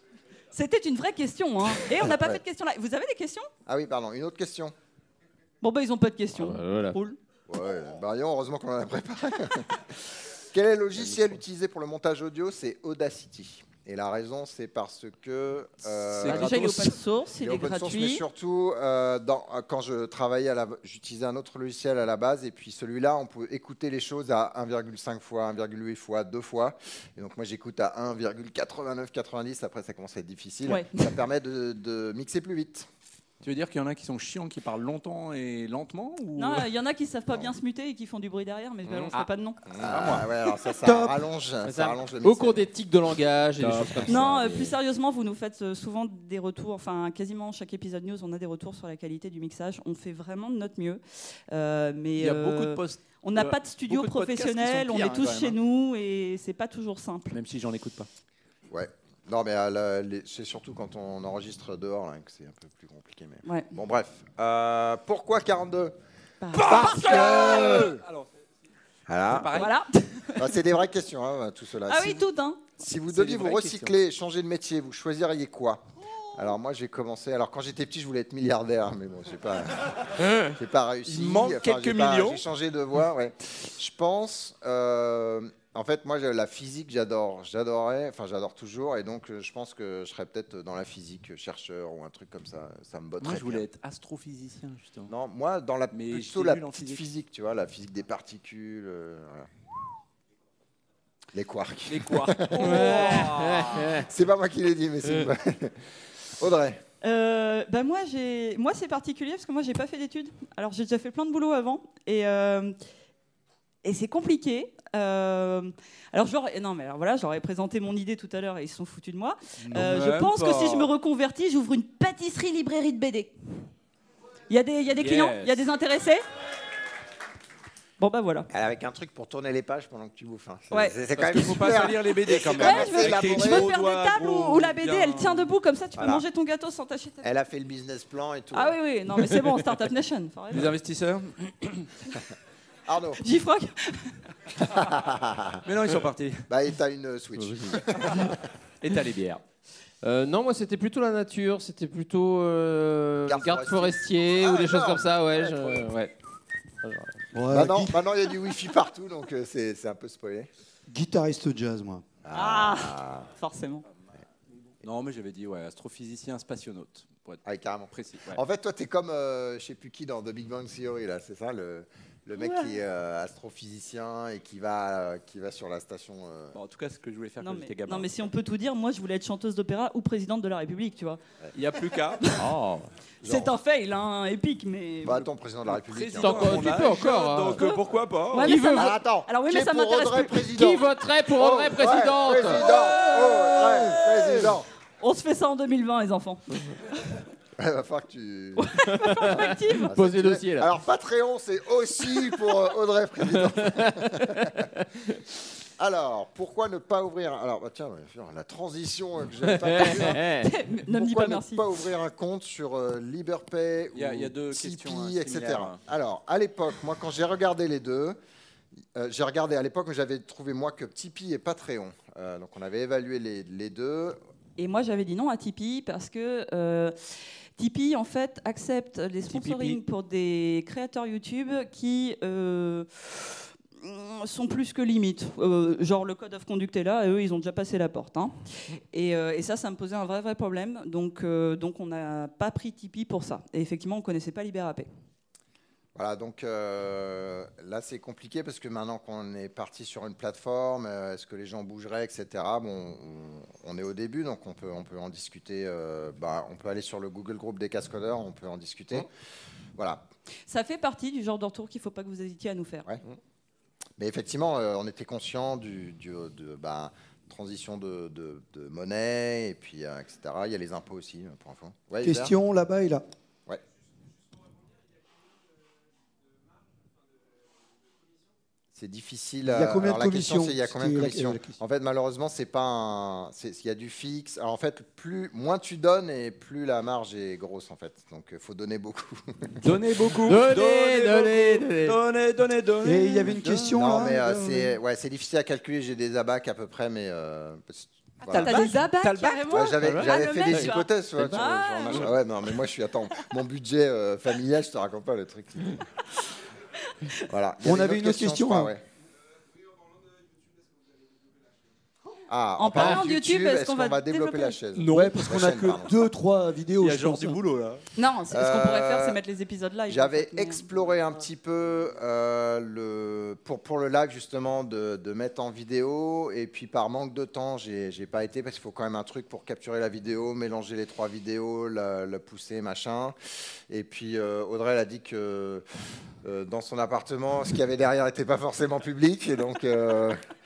C'était une vraie question, hein. Et on n'a pas fait de questions là. Vous avez des questions Ah oui, pardon, une autre question. Bon, bah, ils n'ont pas de questions. euh, voilà. Cool. Ouais, bah, voyons, heureusement qu'on en a préparé. Quel est le logiciel utilisé pour le montage audio C'est Audacity. Et la raison, c'est parce que. euh, C'est Bah, déjà, il est open source, il Il est est open source, mais gratuit. surtout, euh, dans- euh, quand je travaillais, à la- j'utilisais un autre logiciel à la base, et puis celui-là, on peut écouter les choses à 1,5 fois, 1,8 fois, 2 fois. Et donc moi, j'écoute à 1,8990, après ça commence à être difficile. Ouais. Ça permet de, de mixer plus vite. Tu veux dire qu'il y en a qui sont chiants, qui parlent longtemps et lentement ou... Non, il y en a qui savent pas bien se muter et qui font du bruit derrière, mais je balancerai pas de nom. Ah, ouais, alors ça, ça Top. rallonge, ça ça- rallonge le Au mixage. cours des tics de langage et des choses comme ça. Non, euh, des- plus sérieusement, vous nous faites euh, souvent des retours, enfin quasiment chaque épisode news, on a des retours sur la qualité du mixage. On fait vraiment de notre mieux. Euh, mais Il y a euh, beaucoup de postes, on n'a euh, pas de studio beaucoup de podcasts qui sont professionnel, on pires, est hein, tous quand même, chez hein. nous et c'est pas toujours simple. même si j'en écoute pas. Non, mais euh, la- les- c'est surtout quand on enregistre dehors là, que c'est un peu plus compliqué. Mais... Ouais. Bon, bref. Euh, pourquoi 42 Par- Parce que... Alors, Voilà. pareil. Voilà. Bah, c'est des vraies questions, hein, tout cela. Ah Si oui, tout hein. Si vous C'est deviez des vous vraies recycler, changer de métier, vous choisiriez quoi Alors moi j'ai commencé. Alors quand j'étais petit, je voulais être milliardaire, mais bon, j'ai pas, j'ai pas réussi. Il manque j'ai quelques pas- millions. J'ai changé de voie. Ouais. Je pense. euh, en fait, moi j'ai- la physique, j'adore. J'adorais. Enfin, j'adore toujours. Et donc euh, je pense que je serais peut-être dans la physique, euh, chercheur ou un truc comme ça. Ça me botterait. Moi, je voulais bien. être astrophysicien, justement. Non, moi dans la Mais plutôt j'étais la nul en petite physique. physique. tu vois, la physique des particules. euh, voilà. Les quarks. Et quoi Oh. C'est pas moi qui l'ai dit, mais Euh. c'est Audrey. Euh, bah moi, j'ai, moi c'est particulier parce que moi j'ai pas fait d'études. Alors j'ai déjà fait plein de boulot avant et euh, et c'est compliqué. Euh, alors j'aurais, non mais alors voilà, j'aurais présenté mon idée tout à l'heure et ils se sont foutus de moi. Euh, je même pense que pas. si je me reconvertis, j'ouvre une pâtisserie librairie de BD. Il y a des, il y a des Yes. clients, il y a des intéressés. Bon bah voilà. Elle avec un truc pour tourner les pages pendant que tu bouffes. hein. C'est- Ouais. C'est c'est quand Parce même qu'il faut pas super. salir les BD quand Ouais, même. je veux- Avec tes je Je veux veux gros faire doigts, des tables où, gros, où la BD bien. elle tient debout comme ça, tu peux Voilà. manger ton gâteau sans tâcher ta Elle a fait le business plan et tout. Ah oui oui, non mais c'est bon, Startup Nation. faut arrêter. Les investisseurs Arnaud, Gifroc, Mais non, ils sont partis. bah, et t'as une euh, Switch. Et t'as les bières. Euh, non, moi c'était plutôt la nature, c'était plutôt euh, Garde garde, forestier. forestier Ah, ou des choses non. comme ça, ouais. Ouais, je- trop bien. ouais. Ouais, Maintenant, gui- maintenant, il y a du Wi-Fi partout, donc euh, c'est c'est un peu spoilé. guitariste jazz, moi. Ah, forcément. Non, mais j'avais dit, ouais, astrophysicien, spationaute, pour être Ah. Ouais, carrément. précis. ouais. Oh. En fait, toi, t'es comme, euh, je sais plus qui, dans The Big Bang Theory, là, c'est ça le... Le mec qui est euh, astrophysicien et qui va, euh, qui va sur la station. euh, Bon, en tout cas, ce que je voulais faire Non quand mais, j'étais gamin. non, mais si on peut tout dire, moi je voulais être chanteuse d'opéra ou présidente de la République, tu vois. Il n'y a plus qu'à. Oh, C'est un fail, hein, épique, mais. Bah, attends, président de la République. Président hein. T'en- à mon tu peux âge, encore, hein. Donc euh, pourquoi pas Ouais, mais Qui ça veut- m'a- Alors, attends. Ah, Alors oui, qui mais est ça pour m'intéresse Audrey, plus. président. Qui voterait pour André Oh, présidente ouais, président. Oh, ouais, président. On se fait ça en 2020, les enfants. Il va falloir que tu. Active. Ah, Pose c'est les clair. dossiers, là. Alors Patreon, c'est aussi pour euh, Audrey Président. Alors, pourquoi ne pas ouvrir Alors, bah, tiens, bien sûr, la transition euh, que j'ai pas prévue, hein. ne me dis Pourquoi pas merci. ne pas ouvrir un compte sur euh, Liberpay ou Il y a- il y a deux Tipeee, questions, hein, etc. similaires. Alors, à l'époque, moi, quand j'ai regardé les deux, euh, j'ai regardé à l'époque, j'avais trouvé moi que Tipeee et Patreon. Euh, donc, on avait évalué les, les deux. Et moi j'avais dit non à Tipeee parce que euh, Tipeee en fait accepte les sponsorings pour des créateurs YouTube qui. euh, sont plus que limite. Euh, genre le code of conduct est là, et eux ils ont déjà passé la porte. hein. Et, euh, et ça, ça me posait un vrai vrai problème. Donc, euh, donc on n'a pas pris Tipeee pour ça. Et effectivement, on connaissait pas Libérapay. Voilà, donc euh, là c'est compliqué parce que maintenant qu'on est parti sur une plateforme, euh, est-ce que les gens bougeraient, etc. Bon, on, on est au début, donc on peut, on peut en discuter. euh, bah, on peut aller sur le Google Group des cascodeurs, on peut en discuter. Voilà. Ça fait partie du genre de retour qu'il faut pas que vous hésitiez à nous faire. Mais effectivement, euh, on était conscient du, du- de bah, transition de, de- de monnaie et puis euh, etc. Il y a les impôts aussi, euh, pour info. Ouais, Hubert Question là-bas et là. c'est difficile. y a à- combien alors de la question, commissions c'est Il y a combien de C'était la- commissions la question. En fait, malheureusement, c'est pas un. c'est- Il y a du fixe. Alors, en fait, plus moins tu donnes et plus la marge est grosse en fait. Donc, euh, faut donner beaucoup. Donnez beaucoup. Donnez, donnez, donnez. Donnez, donnez, donnez. Et il y avait une question. non, là, mais euh, euh, c'est ouais, c'est difficile à calculer. J'ai des abacs à peu près, mais. euh, parce- voilà. Ah, T'as des abats T'as le bac, carrément Ouais, j'avais Ah, j'avais le Bah, fait mec, des tu vois. hypothèses. ouais, C'est sur- pas sur mal. machin. ouais, non, mais moi, je suis. Attends, mon budget euh, familial, je te raconte pas le truc. Voilà. Il y On avait avait une autre je question, crois, hein. ouais. Ah, En parlant de YouTube, est-ce qu'on va développer la développer chaise Non, ouais, parce qu'on a chaîne, que pardon. deux, trois vidéos. Il y a je genre pense, du hein. boulot là. Non, c'est- ce qu'on pourrait faire, Euh, c'est mettre les épisodes live. en J'avais fait, mais- exploré un petit peu euh, le, pour, pour le live, justement, de, de mettre en vidéo. Et puis, par manque de temps, j'ai j'ai pas été parce qu'il faut quand même un truc pour capturer la vidéo, mélanger les trois vidéos, la, la pousser, machin. Et puis, euh, Audrey, elle a dit que euh, dans son appartement, ce qu'il y avait derrière n'était pas forcément public. Et donc, euh,